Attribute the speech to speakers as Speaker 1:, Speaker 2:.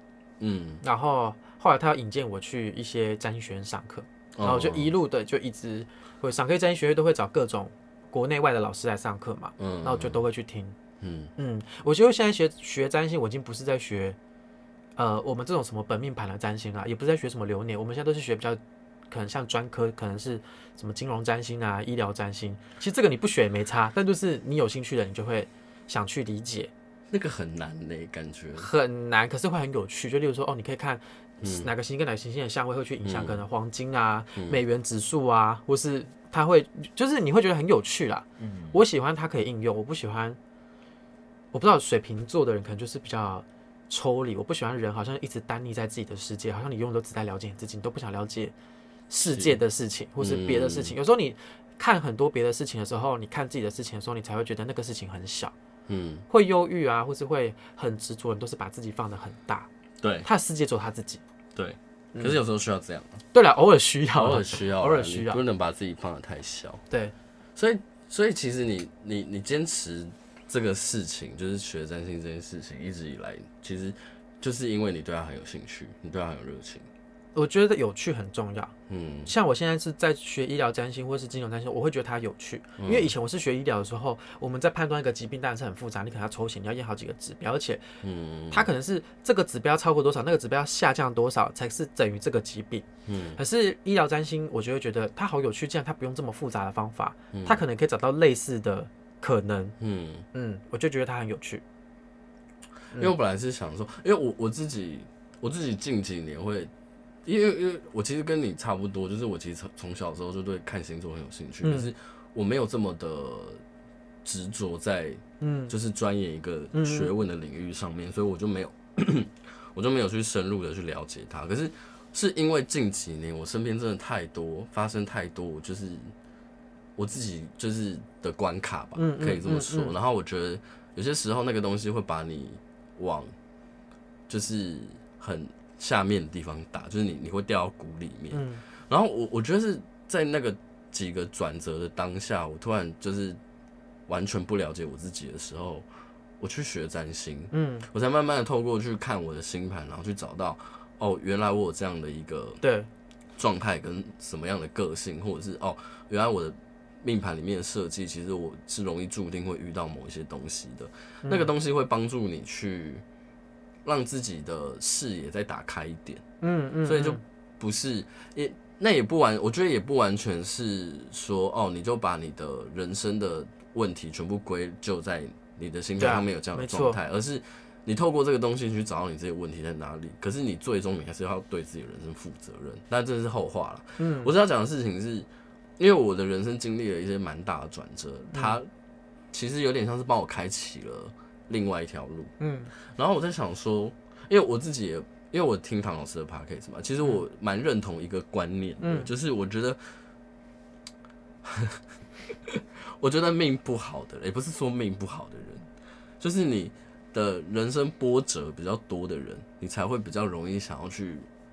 Speaker 1: 嗯，
Speaker 2: 然后后来他要引荐我去一些占星学院上课，
Speaker 1: 嗯
Speaker 2: 然后我
Speaker 1: 哦
Speaker 2: 就一路的就一直会上课，因为占星学院都会找各种国内外的老师来上课嘛，
Speaker 1: 嗯
Speaker 2: 然后我就都会去听。
Speaker 1: 嗯
Speaker 2: 嗯，我觉得现在学学占星，我已经不是在学，呃，我们这种什么本命盘的占星啦，也不是在学什么流年，我们现在都是学比较可能像专科，可能是什么金融占星啊、医疗占星。其实这个你不学也没差，但就是你有兴趣的，你就会想去理解，
Speaker 1: 那个很难呢、感觉
Speaker 2: 很难，可是会很有趣。就例如说，哦，你可以看哪个行星跟哪个行星的相位会去影响可能黄金啊、
Speaker 1: 嗯
Speaker 2: 美元指数啊，或是它会，就是你会觉得很有趣啦。嗯，我喜欢它可以应用，我不喜欢，我不知道水瓶座的人可能就是比较抽离，我不喜欢人好像一直单立在自己的世界，好像你永远都只在了解你自己，你都不想了解世界的事情或是别的事情。有时候你看很多别的事情的时候，你看自己的事情的时候，你才会觉得那个事情很小。
Speaker 1: 嗯
Speaker 2: 会忧郁啊，或是会很执着，人都是把自己放得很大，
Speaker 1: 对
Speaker 2: 他的世界只有他自己。
Speaker 1: 对，可是有时候需要这样。
Speaker 2: 对了，偶尔需要啊，
Speaker 1: 偶尔需要啊，
Speaker 2: 嗯偶尔需要
Speaker 1: 你不能把自己放得太小。
Speaker 2: 对，
Speaker 1: 所以，所以其实你你你坚持这个事情，就是学占星这件事情，一直以来其实就是因为你对它很有兴趣，你对它很有热情。
Speaker 2: 我觉得有趣很重要。
Speaker 1: 嗯
Speaker 2: 像我现在是在学医疗占星或是金融占星，我会觉得它有趣，
Speaker 1: 嗯
Speaker 2: 因为以前我是学医疗的时候，我们在判断一个疾病当然是很复杂，你可能要抽血，你要验好几个指标，而且
Speaker 1: 嗯
Speaker 2: 它可能是这个指标超过多少，那个指标下降多少才是等于这个疾病。
Speaker 1: 嗯
Speaker 2: 可是医疗占星，我就会觉得它好有趣，既然它不用这么复杂的方法，它可能可以找到类似的可能，
Speaker 1: 嗯，
Speaker 2: 嗯，我就觉得它很有趣。嗯
Speaker 1: 因为我本来是想说，因为我我自己我自己近几年会。因为因为我其实跟你差不多，就是我其实从从小的时候就对看星座很有兴趣，
Speaker 2: 嗯
Speaker 1: 可是我没有这么的执着在
Speaker 2: 嗯
Speaker 1: 就是钻研一个
Speaker 2: 嗯
Speaker 1: 学问的领域上面，所以我就没有， 我就没有去深入的去了解它。可是是因为近几年我身边真的太多发生太多，我就是我自己就是的关卡吧，
Speaker 2: 嗯嗯
Speaker 1: 可以这么说。
Speaker 2: 嗯嗯
Speaker 1: 然后我觉得有些时候那个东西会把你往就是很下面的地方打，就是你你会掉到谷里面。
Speaker 2: 嗯
Speaker 1: 然后我我觉得是在那个几个转折的当下，我突然就是完全不了解我自己的时候，我去学占星，
Speaker 2: 嗯，
Speaker 1: 我才慢慢的透过去看我的星盘，然后去找到哦，原来我有这样的一个
Speaker 2: 对，
Speaker 1: 状态跟什么样的个性，或者是哦，原来我的命盘里面的设计，其实我是容易注定会遇到某一些东西的。那个东西会帮助你去让自己的视野再打开一点。
Speaker 2: 嗯嗯，
Speaker 1: 所以就
Speaker 2: 嗯
Speaker 1: 不是也那也不完，我觉得也不完全是说哦，你就把你的人生的问题全部归咎在你的心态
Speaker 2: 对啊
Speaker 1: 上面有这样的
Speaker 2: 没错
Speaker 1: 状态，而是你透过这个东西去找到你自己的问题在哪里。可是你最终你还是要对自己的人生负责任，但这是后话了。
Speaker 2: 嗯，
Speaker 1: 我是要讲的事情是，因为我的人生经历了一些蛮大的转折，它
Speaker 2: 嗯
Speaker 1: 其实有点像是帮我开启了另外一条路。
Speaker 2: 嗯
Speaker 1: 然后我在想说，因为我自己也，因为我听唐老师的 podcast 嘛，其实我蛮认同一个观念的，
Speaker 2: 嗯
Speaker 1: 就是我觉得， 我觉得命不好的人，也不是说命不好的人，就是你的人生波折比较多的人，你才会比较容易想要去